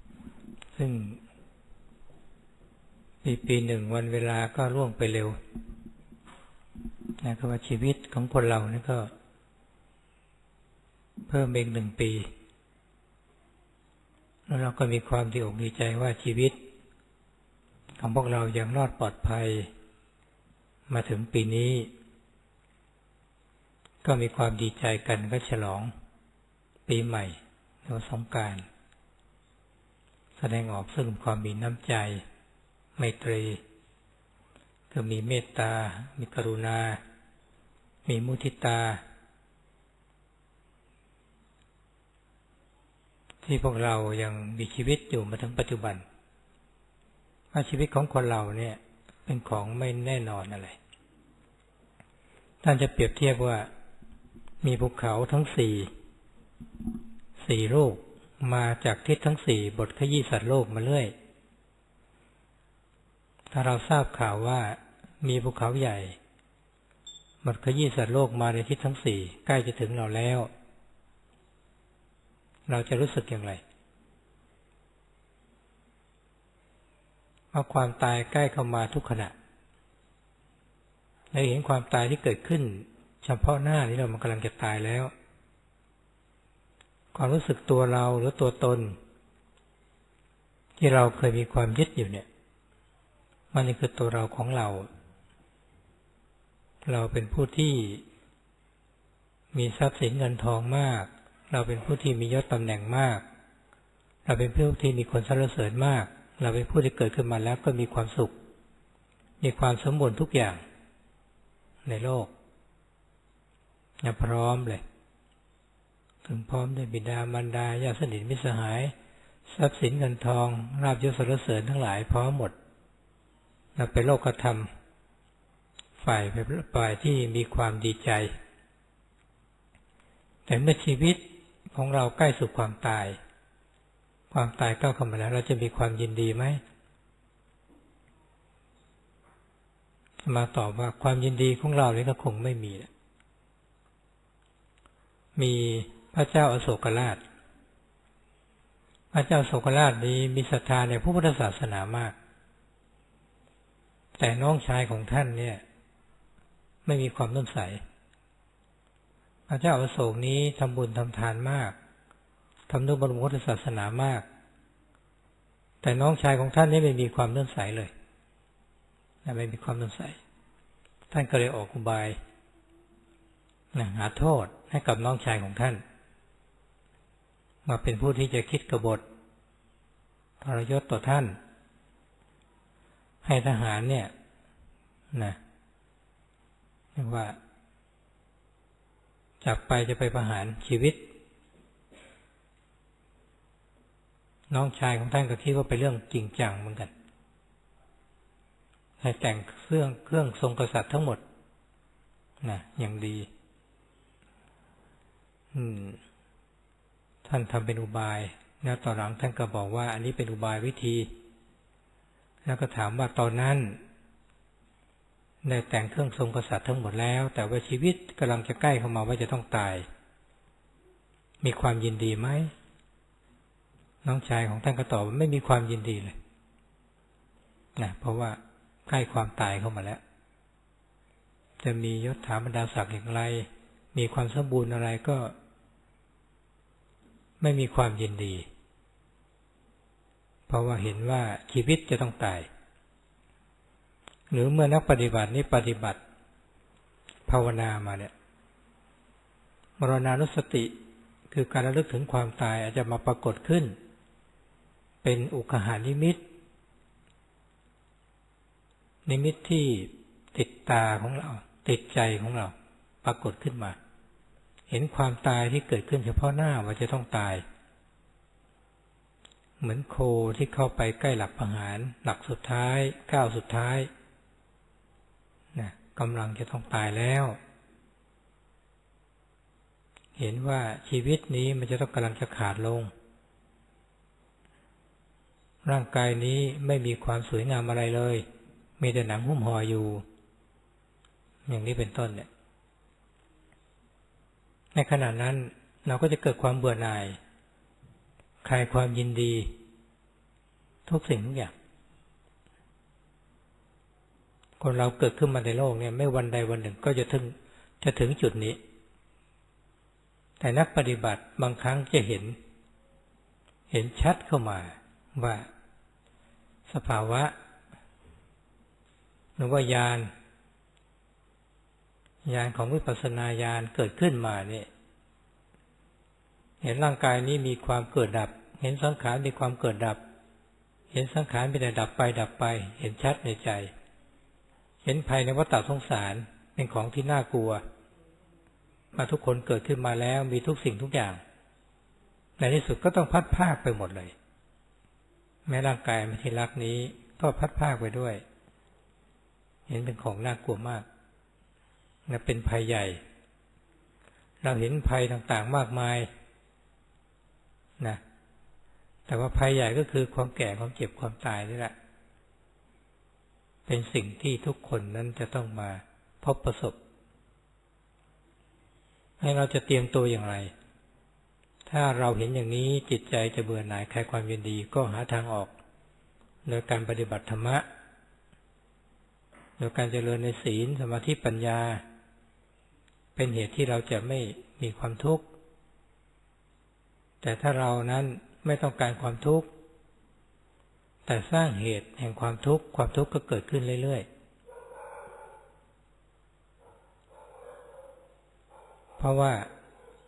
ซึ่งปีปีหนึ่งวันเวลาก็ล่วงไปเร็วนะคือว่าชีวิตของคนเรานี่ก็ เพิ่มเองหนึ่งปี แล้วเราก็มีความดีอกดีใจว่าชีวิต ของพวกเรายังรอดปลอดภัย มาถึงปีนี้ ก็มีความดีใจกันก็ฉลองปีใหม่ หรือสงการ แสดงออกซึ่งความมีน้ำใจ ไมตรีก็มีเมตตา มีกรุณา มีมุทิตา ที่พวกเรายังมีชีวิตอยู่มาถึงปัจจุบันว่าชีวิตของคนเราเนี่ยเป็นของไม่แน่นอนอะไร ท่านจะเปรียบเทียบว่ามีภูเขาทั้งสี่ สี่ลูกมาจากทิศทั้งสี่บทขยี้สัตว์โลกมาเรื่อย ถ้าเราทราบข่าวว่ามีภูเขาใหญ่หมดขยี้สัตว์โลกมาในทิศทั้งสี่ใกล้จะถึงเราแล้ว เราจะรู้สึกอย่างไรว่าความตายใกล้เข้ามาทุกขณะเราเห็นความตายที่เกิดขึ้น เฉพาะหน้านี้เรามันกำลังจะตายแล้ว ความรู้สึกตัวเราหรือตัวตน ที่เราเคยมีความยึดอยู่เนี่ย มันนี่คือตัวเราของเรา เราเป็นผู้ที่มีทรัพย์สินเงินทองมาก เราเป็นผู้ที่มียศตำแหน่งมาก เราเป็นผู้ที่มีคนสรรเสริญมาก เราเป็นผู้ที่เกิดขึ้นมาแล้วก็มีความสุข มีความสมบูรณ์ทุกอย่างในโลกอย่าพร้อมเลย ถึงพร้อมด้วยบิดามารดาญาติสนิทมิสหาย ทรัพย์สินเงินทองราบยศสรรเสริญทั้งหลายพร้อมหมดเราเป็นโลกธรรม ฝ่ายเป็นฝ่ายที่มีความดีใจ แต่เมื่อชีวิตของเราใกล้สู่ความตาย ความตายก้าวเข้ามาแล้ว เราจะมีความยินดีไหมมาตอบว่าความยินดีของเราเนี่ยก็คงไม่มี มี พระเจ้าอโศกราช พระเจ้าโศกราชนี้มีศรัทธาในพระพุทธศาสนามาก แต่น้องชายของท่านเนี่ย ไม่มีความต้นใส พระเจ้าอโศกนี้ทำบุญทำทานมากทำนุบรมพุทธศาสนามาก แต่น้องชายของท่านนี่ไม่มีความต้นใสเลย ไม่มีความต้นใส ท่านก็เลยออกอุบายหาโทษให้กับน้องชายของท่าน มาเป็นผู้ที่จะคิดกบฏทรยศต่อท่าน ให้ทหารเนี่ยนะเรียกว่า จับไปจะไปประหารชีวิต น้องชายของท่านก็คิดว่าเป็นเรื่องจริงจังเหมือนกันให้แต่งเครื่องเครื่องทรงกษัตริย์ทั้งหมดนะอย่างดี อืม ท่านทำเป็นอุบาย แล้วต่อหลังท่านก็บอกว่า อันนี้เป็นอุบายวิธี แล้วก็ถามว่าตอนนั้นได้แต่งเครื่องทรงกษัตริย์ทั้งหมดแล้ว แต่ว่าชีวิตกำลังจะใกล้เข้ามาว่าจะต้องตาย มีความยินดีไหมน้องชายของท่านก็ตอบว่าไม่มีความยินดีเลยนะเพราะว่าใกล้ความตายเข้ามาแล้ว จะมียศถาบรรดาศักดิ์อย่างไร มีความสมบูรณ์อะไรก็ ไม่มีความยินดี เพราะว่าเห็นว่าชีวิตจะต้องตาย หรือเมื่อนักปฏิบัตินี้ปฏิบัติ ภาวนามาเนี่ยมรณานุสติคือการระลึกถึงความตายอาจจะมาปรากฏขึ้น เป็นอุคหานิมิต นิมิตที่ติดตาของเรา ติดใจของเรา ปรากฏขึ้นมา เห็นความตายที่เกิดขึ้นเฉพาะหน้าว่าจะต้องตาย เหมือนโคที่เข้าไปใกล้หลักประหาร หลักสุดท้ายก้าวสุดท้ายนะกำลังจะต้องตายแล้ว เห็นว่าชีวิตนี้มันจะต้องกำลังจะขาดลง ร่างกายนี้ไม่มีความสวยงามอะไรเลย มีแต่หนังหุ้มห่ออยู่ อย่างนี้เป็นต้นเนี่ย ในขณะนั้นเราก็จะเกิดความเบื่อหน่ายคลายความยินดี ทุกสิ่งทุกอย่างคนเราเกิดขึ้นมาในโลกเนี่ย ไม่วันใดวันหนึ่งก็จะถึงจะถึงจุดนี้ แต่นักปฏิบัติบางครั้งจะเห็น เห็นชัดเข้ามาว่า สภาวะหรือว่าญาณ ญาณของวิปัสสนาญาณเกิดขึ้นมาเนี่ยเห็นร่างกายนี้มีความเกิดดับ เห็นสังขารมีความเกิดดับ เห็นสังขารเป็นแต่ดับไปดับไป เห็นชัดในใจ เห็นภายในวัฏสงสารเป็นของที่น่ากลัว มาทุกคนเกิดขึ้นมาแล้วมีทุกสิ่งทุกอย่าง ในที่สุดก็ต้องพัดภาคไปหมดเลย แม้ร่างกายไม่ที่รักนี้ก็พัดภาคไปด้วย เห็นเป็นของน่ากลัวมาก นะเป็นภัยใหญ่ เราเห็นภัยต่างๆมากมายนะแต่ว่าภัยใหญ่ก็คือความแก่ความเจ็บความตายนี่แหละ เป็นสิ่งที่ทุกคนนั้นจะต้องมาพบประสบ ให้เราจะเตรียมตัวอย่างไร ถ้าเราเห็นอย่างนี้จิตใจจะเบื่อหน่ายคลายความยินดีก็หาทางออก โดยการปฏิบัติธรรมะ โดยการเจริญในศีลสมาธิปัญญา เป็นเหตุที่เราจะไม่มีความทุกข์ แต่ถ้าเรานั้นไม่ต้องการความทุกข์ แต่สร้างเหตุแห่งความทุกข์ความทุกข์ก็เกิดขึ้นเรื่อยๆ เพราะว่า